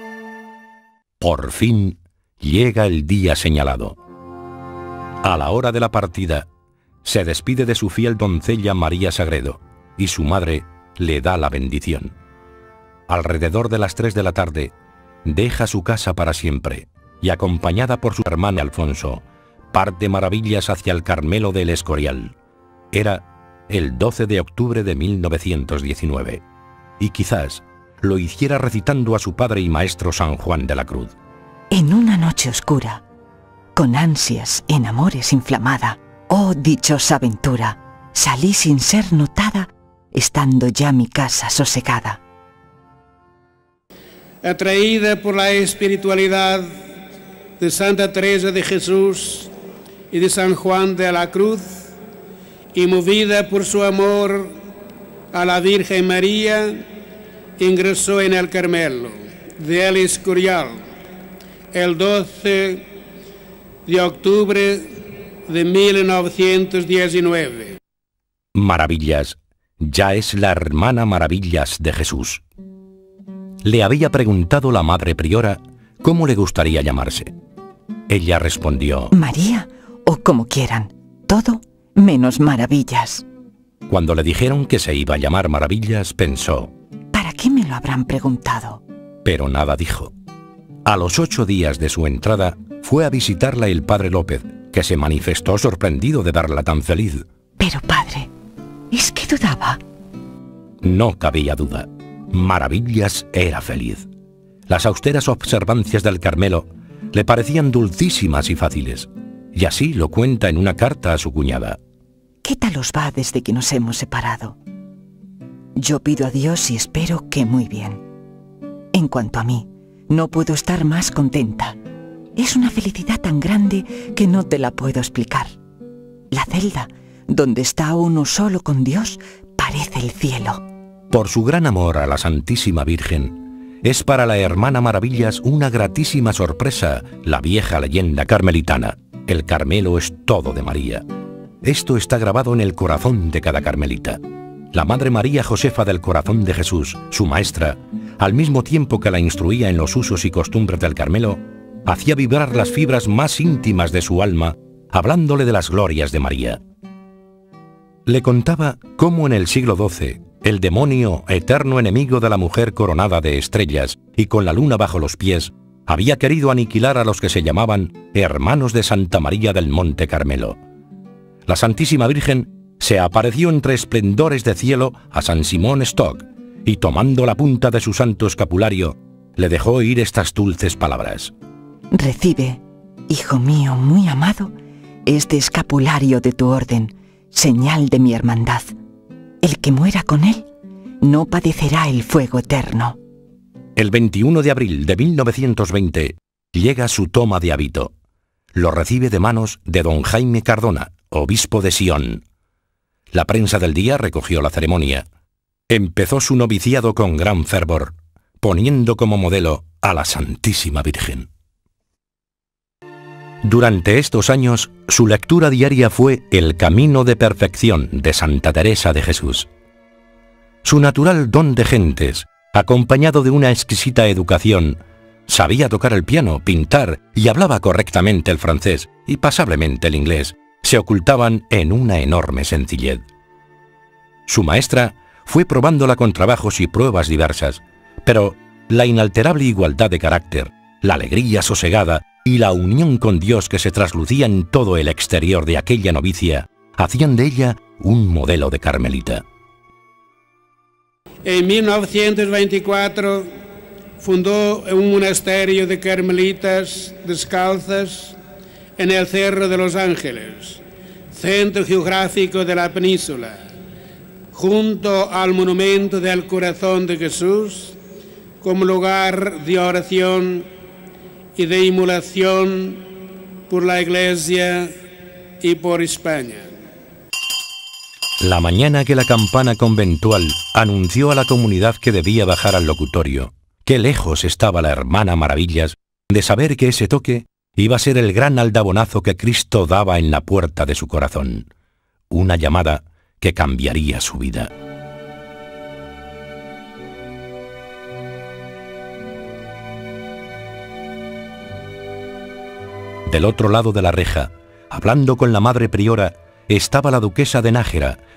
Por fin llega el día señalado. A la hora de la partida, se despide de su fiel doncella María Sagredo y su madre le da la bendición. Alrededor de las 3 de la tarde, deja su casa para siempre y acompañada por su hermano Alfonso, parte maravillas hacia el Carmelo del Escorial. Era el 12 de octubre de 1919 y quizás lo hiciera recitando a su padre y maestro San Juan de la Cruz. En una noche oscura, con ansias en amores inflamada, oh dichosa aventura, salí sin ser notada, estando ya mi casa sosegada atraída por la espiritualidad de Santa Teresa de Jesús y de San Juan de la Cruz, y movida por su amor a la Virgen María, ingresó en el Carmelo de El Escorial el 12 de octubre de 1919. Maravillas, ya es la hermana Maravillas de Jesús le había preguntado la madre priora cómo le gustaría llamarse. Ella respondió, María, o como quieran, todo menos maravillas. Cuando le dijeron que se iba a llamar Maravillas, pensó, ¿para qué me lo habrán preguntado? Pero nada dijo. A los ocho días de su entrada, fue a visitarla el padre López, que se manifestó sorprendido de verla tan feliz. Pero padre, ¿es que dudaba? No cabía duda. Maravillas era feliz. Las austeras observancias del Carmelo le parecían dulcísimas y fáciles, y así lo cuenta en una carta a su cuñada. ¿Qué tal os va desde que nos hemos separado? Yo pido a Dios y espero que muy bien. En cuanto a mí, no puedo estar más contenta. Es una felicidad tan grande que no te la puedo explicar. La celda, donde está uno solo con Dios, parece el cielo. Por su gran amor a la Santísima Virgen, es para la hermana Maravillas una gratísima sorpresa la vieja leyenda carmelitana. El Carmelo es todo de María. Esto está grabado en el corazón de cada carmelita. La Madre María Josefa del Corazón de Jesús, su maestra, al mismo tiempo que la instruía en los usos y costumbres del Carmelo, hacía vibrar las fibras más íntimas de su alma, hablándole de las glorias de María. Le contaba cómo en el siglo XII, el demonio, eterno enemigo de la mujer coronada de estrellas y con la luna bajo los pies, había querido aniquilar a los que se llamaban hermanos de Santa María del Monte Carmelo. La Santísima Virgen se apareció entre esplendores de cielo a San Simón Stock y tomando la punta de su santo escapulario, le dejó oír estas dulces palabras. Recibe, hijo mío muy amado, este escapulario de tu orden, señal de mi hermandad el que muera con él no padecerá el fuego eterno. El 21 de abril de 1920 llega su toma de hábito. Lo recibe de manos de don Jaime Cardona, obispo de Sion. La prensa del día recogió la ceremonia. Empezó su noviciado con gran fervor, poniendo como modelo a la Santísima Virgen. Durante estos años, su lectura diaria fue El Camino de Perfección de Santa Teresa de Jesús. Su natural don de gentes, acompañado de una exquisita educación, sabía tocar el piano, pintar y hablaba correctamente el francés y pasablemente el inglés, se ocultaban en una enorme sencillez. Su maestra fue probándola con trabajos y pruebas diversas, pero la inalterable igualdad de carácter, la alegría sosegada y la unión con Dios que se traslucía en todo el exterior de aquella novicia hacían de ella un modelo de carmelita. En 1924 fundó un monasterio de carmelitas descalzas en el Cerro de los Ángeles, centro geográfico de la península, junto al monumento del corazón de Jesús como lugar de oración y de emulación por la Iglesia y por España. La mañana que la campana conventual anunció a la comunidad que debía bajar al locutorio, qué lejos estaba la hermana Maravillas de saber que ese toque iba a ser el gran aldabonazo que Cristo daba en la puerta de su corazón, una llamada que cambiaría su vida. Del otro lado de la reja, hablando con la madre priora, estaba la duquesa de Nájera.